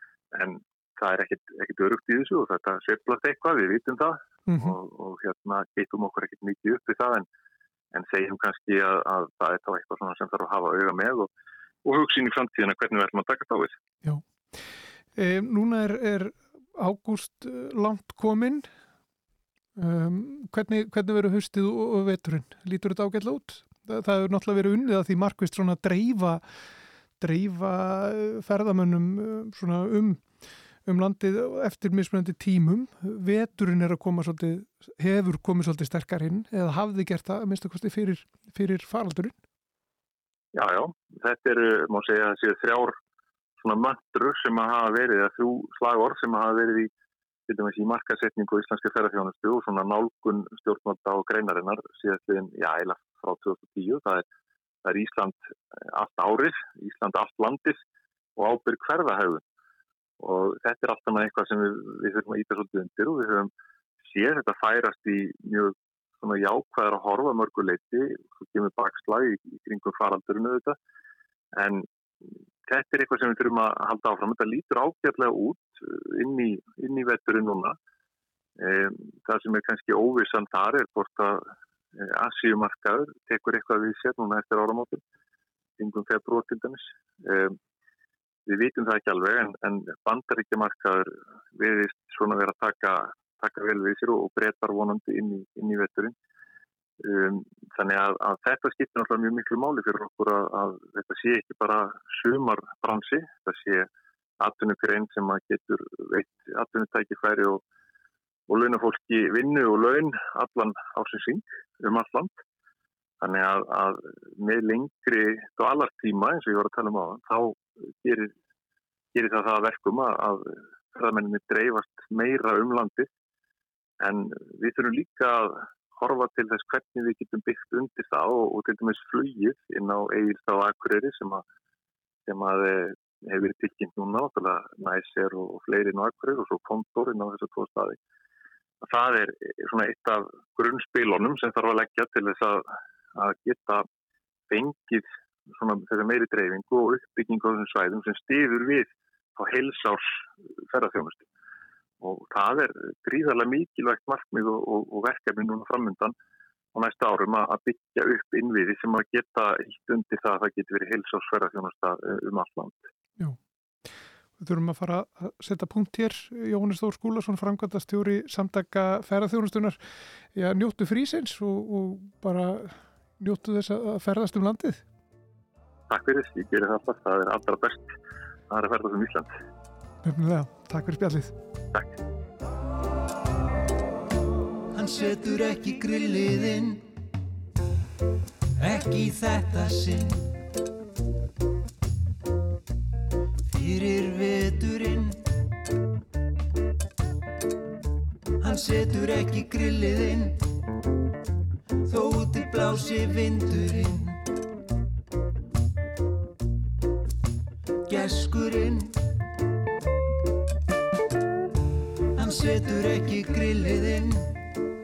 en það er ekkit, ekkit örugt í þessu og þetta mm -hmm. og, og hérna geitum okkur ekkit mikið upp í það en, en segjum kannski að, að það er þá eitthvað svona sem þarf að hafa auga með og, og hugsin í framtíðina hvernig við ætlum að taka þá við. Já, e, núna er, er ágúst eh, langt kominn um, hvernig, hvernig verður höstið og veturinn? Lítur þetta ágætla út? Það, það hefur náttúrulega verið unnið að því markvist svona dreifa dreifa eh, ferðamönnum eh, um, um landið eftir mismunandi tímum veturinn er að koma svolítið hefur komið svolítið sterkar inn eða hafði gert það að minnst að kosti fyrir, fyrir faraldurinn? Já, já, þetta er, má segja, þessi þrjár svona möndru sem að hafa verið, eða þrjú slagor sem að hafa verið í, í markasetningu í Íslandski ferðarfjónustu og svona nálgun stjórnvalda og greinarinnar síðastliðin, já, eila frá 2010. Það er, það er Ísland eh, allt árið, Ísland allt landið og ábyrg hverðahauðun. Og þetta er alltaf með eitthvað sem við, við höfum að íta svolítið undir og við höfum séð þetta færast í mjög svona jákvæðar að horfa mörguleiti, svo kemur bakslag í, í kringum faraldurinu þetta, en þetta er eitthvað sem við þurfum að halda áfram. Þetta lítur ágjörlega út uh, inn í, inn í vetturinn núna. Um, það sem er kannski óvissan þar er hvort að uh, Asíumarkaður tekur eitthvað við sér núna eftir áramótum, yngum februar til dæmis. Um, við vitum það ekki alveg en, en bandaríkjamarkaður viðist svona verið að taka, taka vel við sér og breytar vonandi inn í, í vetturinn. Um, þannig að, að þetta skiptir náttúrulega mjög miklu máli fyrir okkur að, að þetta sé ekki bara sumarbransi, þetta sé atvinnugrein sem að getur veitt atvinnutækifæri og, og launafólki vinnu og laun allan ásinsing um alland. Þannig að, að með lengri dvalartíma eins og ég var að tala um á þann, þá gerir, gerir það það verkum að ferðamenninni dreifast meira um landið en við þurfum líka að horfa til þess hvernig við getum byggt undir það og, og til dæmis flugið inn á Egilstá Akureyri sem að, sem að eh, hefur verið tilkynnt núna næser og, og fleiri inn á Akureyri og svo kontor inn á þessu tvo staði. Það er svona eitt af grunnspilunum sem þarf að leggja til þess að, að geta fengið þessi meiri dreifingu og uppbyggingu á þessum svæðum sem stýður við á heilsárs ferðarþjónustu og það er gríðarlega mikilvægt markmið og, og, og verkefni núna framöndan á næsta árum að byggja upp innviði sem að geta hitt undir það að það getur verið heilsásferðarþjónasta eh, um allt land. Já, Við þurfum að fara að setja punkt hér. Jóhannes Þór Skúlason, framkvæmtastjóri samtaka ferðarþjónustunar. Já, njóttu frísins og, og bara njóttu þess að ferðast um landið. Takk fyrir, ég gerir það alltaf. Það er allra best að er að ferðast um Ísland. Mjöfnilega, takk fyrir spjallið. Takk. Hann setur ekki grilliðinn, ekki þetta sinn. fyrir veturinn Hann setur ekki grilliðinn þó út í blási vindurinn. Geskurinn Hann setur ekki grilliðinn